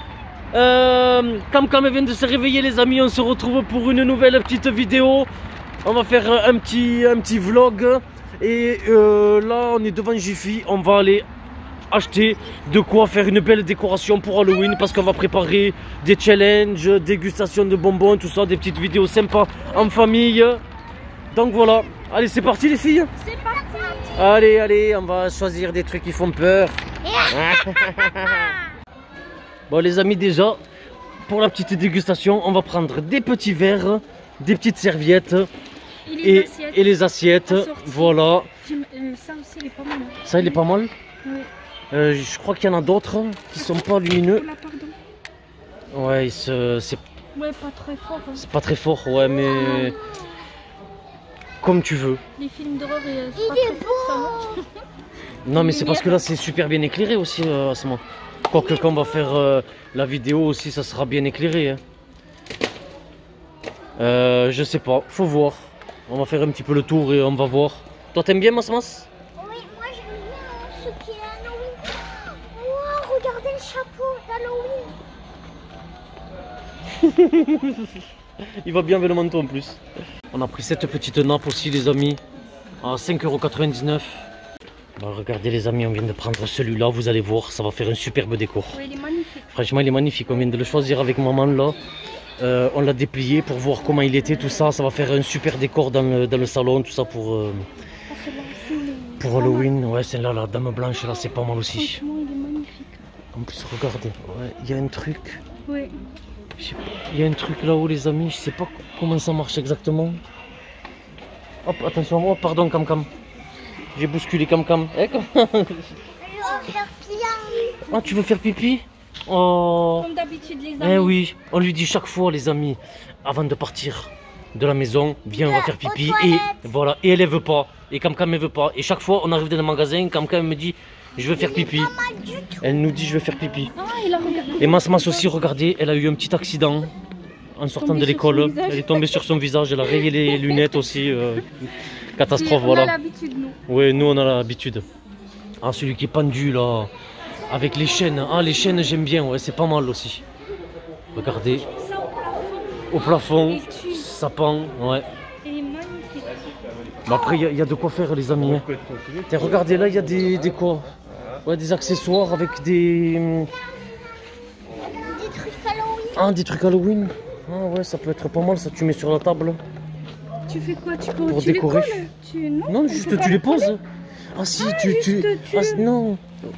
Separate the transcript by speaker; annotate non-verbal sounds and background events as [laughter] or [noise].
Speaker 1: Euh, Cam vient de se réveiller les amis, on se retrouve pour une nouvelle petite vidéo. On va faire un petit, un petit vlog. Et euh, là on est devant Jiffy, on va aller acheter de quoi faire une belle décoration pour Halloween parce qu'on va préparer des challenges, dégustation de bonbons, tout ça, des petites vidéos sympas en famille. Donc voilà, allez c'est parti les filles
Speaker 2: C'est parti
Speaker 1: Allez, allez, on va choisir des trucs qui font peur. [laughs] bon, les amis, déjà, pour la petite dégustation, on va prendre des petits verres, des petites serviettes et, les assiettes. Voilà.
Speaker 2: Euh, ça aussi, il est pas mal. hein.
Speaker 1: Ça, il est pas mal.
Speaker 2: Ouais.
Speaker 1: Euh, je crois qu'il y en a d'autres qui sont pas lumineux. Ouais, c'est
Speaker 2: Ouais, pas très fort. hein.
Speaker 1: c'est pas très fort, ouais, mais comme tu veux.
Speaker 2: Les films d'horreur, euh, pas ça va.
Speaker 1: Non, mais c'est parce que là, c'est super bien éclairé aussi euh, à ce moment. Quoique quand on va faire euh, la vidéo aussi, ça sera bien éclairé. hein. Euh, je sais pas, faut voir. On va faire un petit peu le tour et on va voir. Toi, t'aimes bien Masmas
Speaker 3: Oui, moi j'aime bien ce qui est Halloween. Wow, regardez le chapeau d'Halloween. [laughs]
Speaker 1: Il va bien avec le manteau en plus. On a pris cette petite nappe aussi, les amis, à 5,99€. Bah, regardez, les amis, on vient de prendre celui-là. Vous allez voir, ça va faire un superbe décor.
Speaker 2: Il est magnifique.
Speaker 1: Franchement, il est magnifique. On vient de le choisir avec maman là. Euh, on l'a déplié pour voir comment il était, tout ça. Ça va faire un super décor dans le, dans le salon, tout ça pour, euh, pour. Halloween. Ouais, celle-là, la dame blanche, là, c'est pas mal aussi.
Speaker 2: Franchement, il est magnifique.
Speaker 1: En plus, regardez, ouais, il y a un truc.
Speaker 2: Ouais.
Speaker 1: Il y a un truc là-haut, les amis. Je sais pas comment ça marche exactement. Hop, attention. Oh, pardon, Cam Cam. J'ai bousculé Cam Cam. Eh, Cam-. Ah, tu veux faire pipi? Oh.
Speaker 2: Comme d'habitude, les amis.
Speaker 1: Eh oui, on lui dit chaque fois, les amis, avant de partir de la maison, viens, on va faire pipi. Et voilà, et elle, elle veut pas. Et Cam Cam, elle veut pas. Et chaque fois, on arrive dans le magasin, Cam Cam me dit, je veux faire pipi. Elle nous dit, je veux faire pipi.
Speaker 2: Ah, il a regardé.
Speaker 1: Et Mas Mas aussi, regardez, elle a eu un petit accident en sortant de l'école. Elle est tombée sur son visage, elle a rayé les [laughs] lunettes aussi. euh, catastrophe,
Speaker 2: On a
Speaker 1: voilà.
Speaker 2: l'habitude, nous.
Speaker 1: Oui, nous on a l'habitude. Ah, celui qui est pendu là, avec les chaînes. Ah, les chaînes, j'aime bien, ouais, c'est pas mal aussi. Regardez,
Speaker 2: au plafond.
Speaker 1: ça pend, ouais.
Speaker 2: Il est magnifique.
Speaker 1: Mais après, il y, a- il y a de quoi faire, les amis. hein. Regardez, là, il y a des, des quoi? Ouais, des accessoires avec des.
Speaker 3: Des trucs Halloween.
Speaker 1: Ah, des trucs Halloween. Ah, ouais, ça peut être pas mal, ça, tu mets sur la table.
Speaker 2: Tu fais quoi Tu peux
Speaker 1: Pour
Speaker 2: tu les
Speaker 1: décorer.
Speaker 2: colles Tu non,
Speaker 1: Non,
Speaker 2: on
Speaker 1: juste tu les poses. Ah, si,
Speaker 2: Ah,
Speaker 1: tu. tu...
Speaker 2: juste tu
Speaker 1: Ah, non.